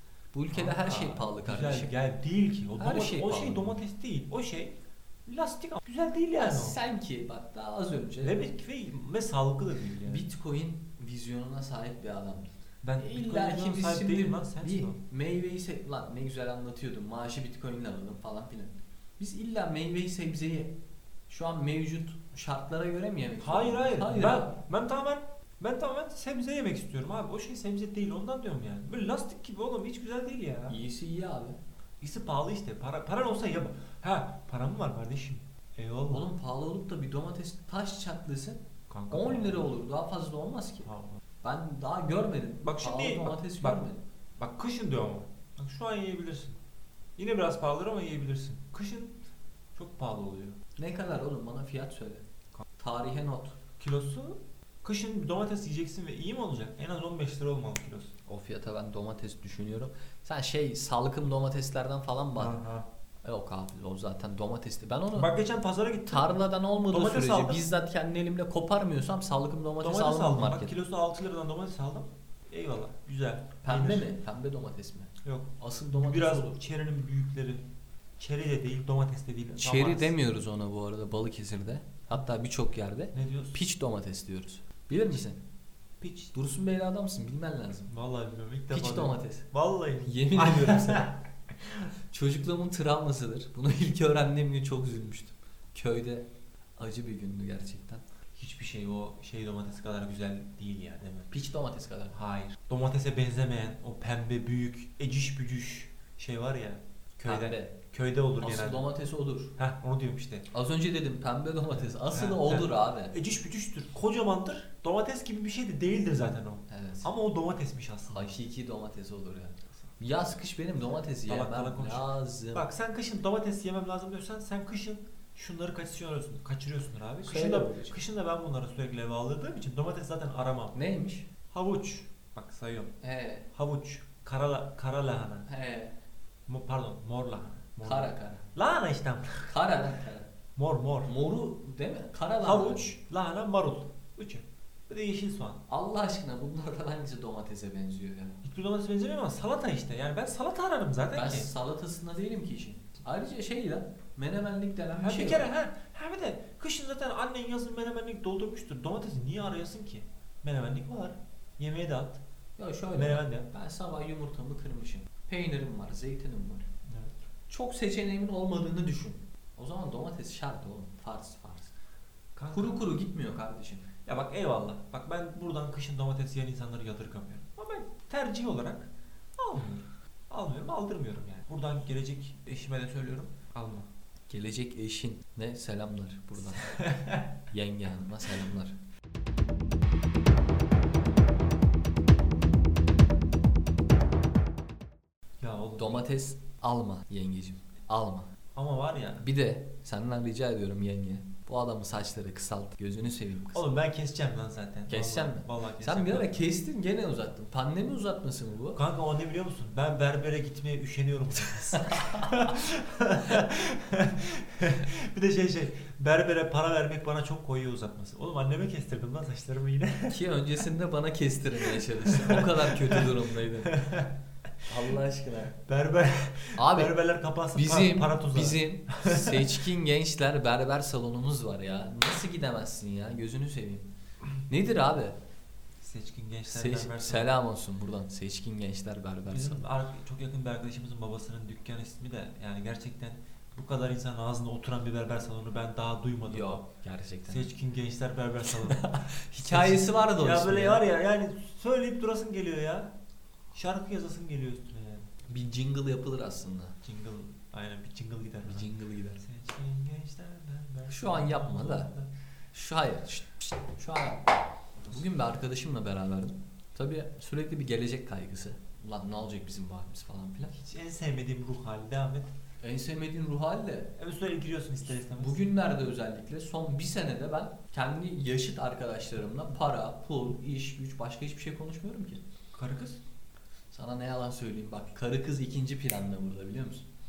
Bu ülkede her şey pahalı Güzel, kardeşim. Gel değil ki. O, Her domat- şey o pahalı. şey domates değil. O şey lastik ama güzel değil yani o. Sen ki bak daha az önce Ve, ve, ve sağlıklı da değil yani. Bitcoin vizyonuna sahip bir adam. ben İlla ki Bitcoin'den biz sahip şimdi değilim lan sensin bir o. meyveyi se- lan ne güzel anlatıyordum maaşı bitcoin'le alalım falan filan. Biz illa meyveyi sebzeyi şu an mevcut şartlara göre mi yemek Hayır hayır. ben, abi. ben tamamen ben tamamen sebze yemek istiyorum abi. O şey sebze değil ondan diyorum yani. Böyle lastik gibi oğlum hiç güzel değil ya. İyisi iyi abi. İyisi pahalı işte. Para, paran olsa yap. Ha param var kardeşim. Eyvallah. Oğlum pahalı olup da bir domates taş çatlasın Kanka, 10 lira olur daha fazla olmaz ki. Pahalı. Ben daha görmedim. Bak şimdi- Pahalı bak- domates bak. görmedim. Bak kışın diyor ama. Bak şu an yiyebilirsin. Yine biraz pahalıdır ama yiyebilirsin. Kışın çok pahalı oluyor. Ne kadar oğlum bana fiyat söyle. Tarihe not. Kilosu kışın bir domates yiyeceksin ve iyi mi olacak? En az 15 lira olmalı kilosu. O fiyata ben domates düşünüyorum. Sen şey salkım domateslerden falan bak. Aha. Yok abi o zaten domatesli. Ben onu Bak geçen pazara gittim. tarladan olmadığı Domates sürece aldım. bizzat kendi elimle koparmıyorsam salkım domates, domates almam aldım. Bak market. kilosu 6 liradan domates aldım. Eyvallah. Güzel. Pembe Peynir. mi? Pembe domates mi? Yok. Asıl domates biraz olur. çerinin büyükleri. Çeri de değil, domates de değil. Çeri Domates. demiyoruz ona bu arada Balıkesir'de. Hatta birçok yerde. Ne diyorsun? Piç domates diyoruz. Bilir misin? Piç. Dursun Bey'le adamsın bilmen lazım. Vallahi bilmiyorum. İlk defa. Piç duydum. domates. Vallahi. Yemin ediyorum sana. Çocukluğumun travmasıdır. Bunu ilk öğrendiğim gün çok üzülmüştüm. Köyde acı bir gündü gerçekten. Hiçbir şey o şey domates kadar güzel değil ya değil mi? Piç domates kadar. Hayır. Domatese benzemeyen o pembe büyük eciş bücüş şey var ya köyde. Pembe. Köyde olur Asıl genelde. domates odur. Heh onu diyorum işte. Az önce dedim pembe domates. Asıl Ha, odur abi. Eciş bücüştür. Kocamandır. Domates gibi bir şey de değildir zaten o. Evet. Ama o domatesmiş aslında. Hakiki domates olur ya. Yaz kış benim domatesi Dalak dalak yemem konuş. lazım. Bak sen kışın domates yemem lazım diyorsan sen kışın şunları kaçırıyorsun, kaçırıyorsun abi. Söyle Kışın da, babacığım. kışın da ben bunları sürekli eve aldırdığım için domates zaten aramam. Neymiş? Havuç. Bak sayıyorum. He. Havuç. Kara, la- kara lahana. He. Mo- pardon mor lahana. Mor Kara lahana. kara. Lahana işte. Kara lan kara. Mor mor. Moru değil mi? Kara lan. Havuç, lahana, marul. Üçü. Bir de yeşil soğan. Allah aşkına bunlardan hangisi domatese benziyor ya? Hiçbir domates benzemiyor ama salata işte. Yani ben salata ararım zaten Ben ki. salatasında değilim ki işin. Ayrıca şey lan menemenlik denen bir Ha, şey bir var. kere ha, ha bir de kışın zaten annen yazın menemenlik doldurmuştur. Domatesi niye arayasın ki? Menemenlik var. Yemeğe de at. Ya şöyle Menemen de yap. ben sabah yumurtamı kırmışım. Peynirim var, zeytinim var. Çok seçeneğimin olmadığını düşün. O zaman domates şart oğlum. Farz farz. Kanka- Kuru kuru gitmiyor kardeşim. Ya bak eyvallah. Bak ben buradan kışın domates yiyen insanları yadırgamıyorum. Ama ben tercih olarak almıyorum. Almıyorum, aldırmıyorum yani. Buradan gelecek eşime de söylüyorum. Alma. Gelecek eşin ne selamlar buradan. Yenge hanıma selamlar. Ya oğlum. Domates alma yengecim. Alma. Ama var ya. Bir de senden rica ediyorum yenge. Bu adamın saçları kısalt. Gözünü seveyim kız. Oğlum ben keseceğim lan zaten. Keseceğim Vallahi- mi? Vallahi keseceğim. Sen bir lan. ara kestin gene uzattın. Pandemi uzatması mı bu? Kanka o ne biliyor musun? Ben berbere gitmeye üşeniyorum. bir de şey şey berbere para vermek bana çok koyu uzatması. Oğlum anneme kestirdim lan saçlarımı yine. Ki öncesinde bana kestirmeye çalıştın. O kadar kötü durumdaydın. Allah aşkına. Berber Abi berberler kapansın bizim para, para tuzağı. bizim seçkin gençler berber salonumuz var ya. Nasıl gidemezsin ya? Gözünü seveyim. Nedir abi? seçkin gençler Seç- berber. selam olsun buradan. Seçkin gençler berber salonu. Bizim ar- çok yakın bir arkadaşımızın babasının dükkan ismi de yani gerçekten bu kadar insanın ağzına oturan bir berber salonu ben daha duymadım. Yok gerçekten. Seçkin gençler berber salonu. Hikayesi vardı onun. ya ismi böyle var ya yani söyleyip durasın geliyor ya. Şarkı yazasın geliyor üstüne yani. Bir jingle yapılır aslında. Jingle. Aynen bir jingle gider. Bir jingle gider. Seçkin gençlerden ben- Şu an yapma da. Şu hayır. şşt, şşt, Şu an. Bugün bir arkadaşımla beraberdim. Tabii sürekli bir gelecek kaygısı. Ulan ne olacak bizim bahimiz falan filan. Hiç en sevmediğim ruh hali devam et. En sevmediğin ruh hali de Evet sürekli giriyorsun ister istemez. bugünlerde özellikle son bir senede ben kendi yaşıt arkadaşlarımla para, pul, iş, güç başka hiçbir şey konuşmuyorum ki. Karı kız. Sana ne yalan söyleyeyim bak karı kız ikinci planda burada biliyor musun?